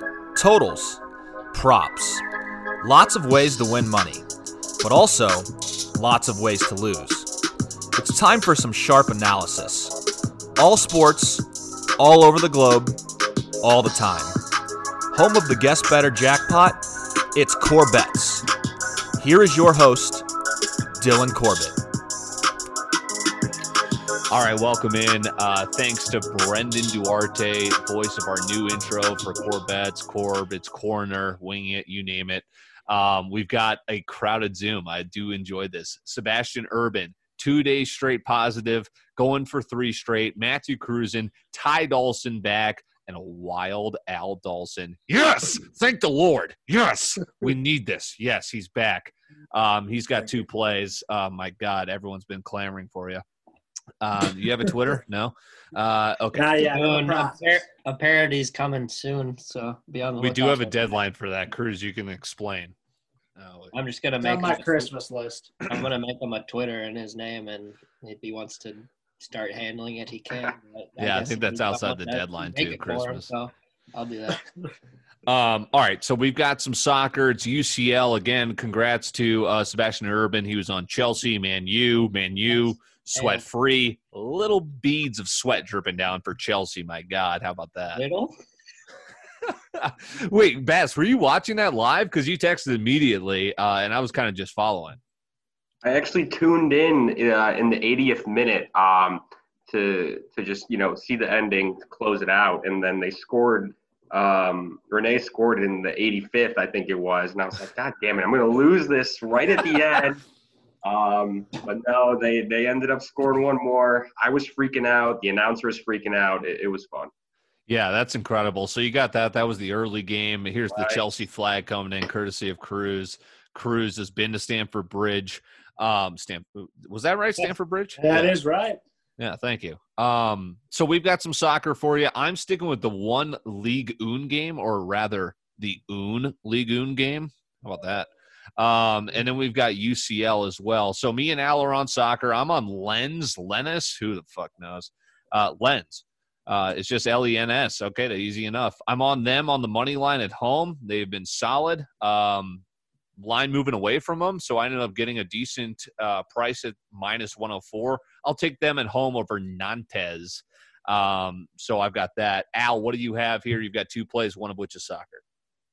totals, props. Lots of ways to win money, but also lots of ways to lose. It's time for some sharp analysis. All sports, all over the globe, all the time. Home of the Guest Better Jackpot, it's Corbett's. Here is your host, Dylan Corbett. All right, welcome in. Uh, thanks to Brendan Duarte, voice of our new intro for Corbett's Corb, it's Corner, Wing It, you name it. Um, we've got a crowded Zoom. I do enjoy this. Sebastian Urban, two days straight positive, going for three straight. Matthew Cruzen, Ty Dawson back, and a wild Al Dawson. Yes, thank the Lord. Yes, we need this. Yes, he's back. Um, he's got two plays. Oh my God, everyone's been clamoring for you. Um, you have a Twitter? No. Uh, okay. Not yet. No, no no, process. par- a parody's coming soon, so be on the We do have a deadline for that, Cruz. You can explain. Oh, I'm just gonna make on my him a- Christmas list. I'm gonna make him a Twitter in his name, and if he wants to start handling it, he can. but Yeah, I think that's outside the that, deadline, make too, it for him, Christmas. so I'll do that. Um, all right, so we've got some soccer. It's UCL again. Congrats to uh, Sebastian Urban. He was on Chelsea, Man U, Man U, sweat free. Little beads of sweat dripping down for Chelsea. My God, how about that? Little. Wait, Bass, were you watching that live? Because you texted immediately, uh, and I was kind of just following. I actually tuned in uh, in the 80th minute um, to to just you know see the ending to close it out, and then they scored. Um, Rennes scored in the 85th, I think it was, and I was like, God damn it, I'm going to lose this right at the end. Um, but no, they they ended up scoring one more. I was freaking out. The announcer was freaking out. It, it was fun. Yeah, that's incredible. So you got that. That was the early game. Here's the Chelsea flag coming in, courtesy of Cruz. Cruz has been to Stamford Bridge. Um, Stan, was that right? Stamford Bridge. That yeah. is right. Yeah, thank you. Um, so we've got some soccer for you. I'm sticking with the one League Un game, or rather, the Un League Un game. How about that? Um, and then we've got UCL as well. So me and Al are on soccer. I'm on Lens, Lennis. Who the fuck knows? Uh, Lens. Uh, it's just L E N S. Okay, that's easy enough. I'm on them on the money line at home. They've been solid. Um, line moving away from them, so I ended up getting a decent uh, price at minus 104. I'll take them at home over Nantes. Um, so I've got that. Al, what do you have here? You've got two plays, one of which is soccer.